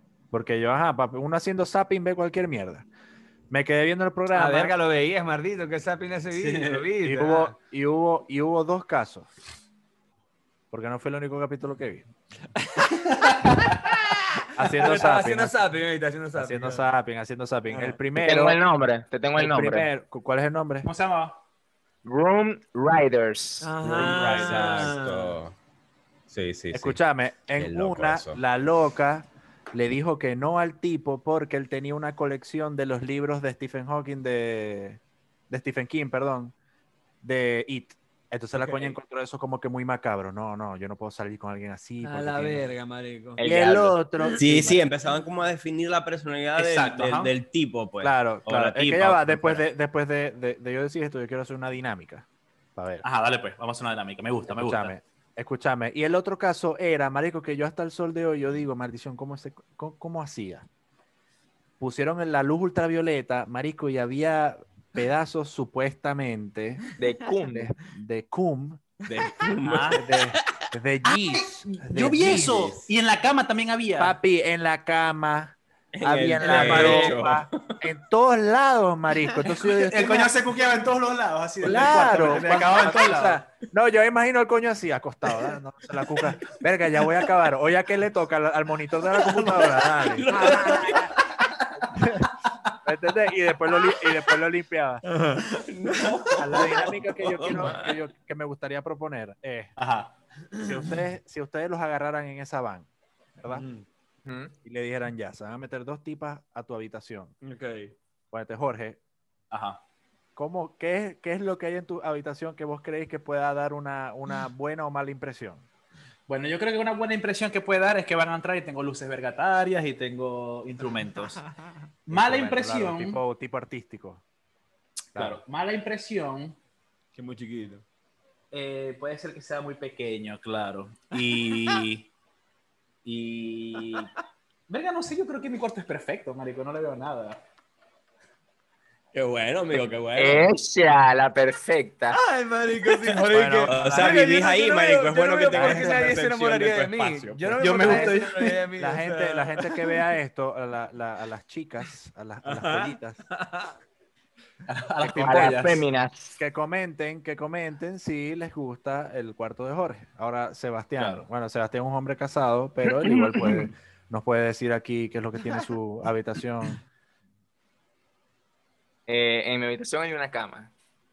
porque yo, ajá, papi, uno haciendo zapping ve cualquier mierda. Me quedé viendo el programa. Ah, verga, ah. lo veías, mardito, que sapina ese vídeo, lo Y viste. hubo, y, hubo, y hubo dos casos. Porque no fue el único capítulo que vi. haciendo Estaba zapping. haciendo Haciendo zapping, ahorita, haciendo zapping. haciendo claro. zapping, haciendo zapping. El Te primero. tengo el nombre, te tengo el, nombre. primero- ¿cu- ¿Cuál es el nombre? Ah, ¿Cómo se llamaba? Room Riders. Ah. Ajá. Exacto. Sí, sí, sí. Escúchame, Qué en loco una, eso. la loca le dijo que no al tipo porque él tenía una colección de los libros de Stephen Hawking, de, de Stephen King, perdón, de It. Entonces la coña encontró eso como que muy macabro. No, no, yo no puedo salir con alguien así. A porque la tiene- verga, marico. El y el diablo. otro. Sí, sí, empezaban como a definir la personalidad del- Exacto, del, ajá. del tipo, pues. Claro, O claro. la Es que tipa, ya o va, como después, fuera. de, después de, de- de yo decir esto, yo quiero hacer una dinámica. A ver. Ajá, dale pues, vamos a hacer una dinámica. Me gusta, me escúchame, gusta. escúchame. Y el otro caso era, marico, que yo hasta el sol de hoy, yo digo, maldición, ¿cómo, se, cómo, cómo hacía? Pusieron en la luz ultravioleta, marico, y había pedazos supuestamente De Kun. de, de cum, Ah, de, de yeast, yo de vi yeast. eso. Y en la cama también había. Papi, en la cama, En había el en la techo. ropa, en todos lados, marico. Entonces yo digo, El coño se cuqueaba en todos los lados, así. del Claro, cuarto, se acababa en todos o sea, lados. no, yo imagino el coño así, acostado, ¿verdad? No, se la cuca. Verga, ya voy a acabar. Oye, ¿a qué le toca? Al, al monitor de la computadora, dale. ¿Me ¿Entendés? Y después lo, li- y después lo limpiaba. A La dinámica que yo quiero, que, yo- que me gustaría proponer es, Ajá. si ustedes, si ustedes los agarraran en esa van, ¿verdad? Ujú. Y le dijeran ya, se van a meter dos tipas a tu habitación. Ok. Ponete, Jorge, Ajá. ¿cómo, qué, es, ¿qué es lo que hay en tu habitación que vos creéis que pueda dar una, una buena o mala impresión? Bueno, yo creo que una buena impresión que puede dar es que van a entrar y tengo luces vergatarias y tengo instrumentos. Mala Instrumento, impresión. claro, tipo, tipo artístico. Claro, mala impresión Que muy chiquito. eh, puede ser que sea muy pequeño, claro. Y. y. Verga, no sé, yo creo que mi cuarto es perfecto, marico, no le veo nada. Qué bueno, amigo, qué bueno. Eh, Ella, la perfecta. Ay, marico, sí, marico. Bueno, o sea, Marico, yo vivís no- yo ahí, no marico. veo- Es yo bueno no que veo tengas por qué esa nadie se percepción enamoraría de de tu mí. espacio. Yo no Yo veo me por qué nadie gusta- se enamoraría de mí, la, o gente, sea. la gente que vea esto, a, la- la- a las chicas, a, las- a las pollitas, A las A las pimpollas. féminas. que comenten, que comenten si les gusta el cuarto de Jorge. Ahora, Sebastián. Claro. Bueno, Sebastián es un hombre casado, pero él igual puede, nos puede decir aquí qué es lo que tiene su habitación. Eh, en mi habitación hay una cama.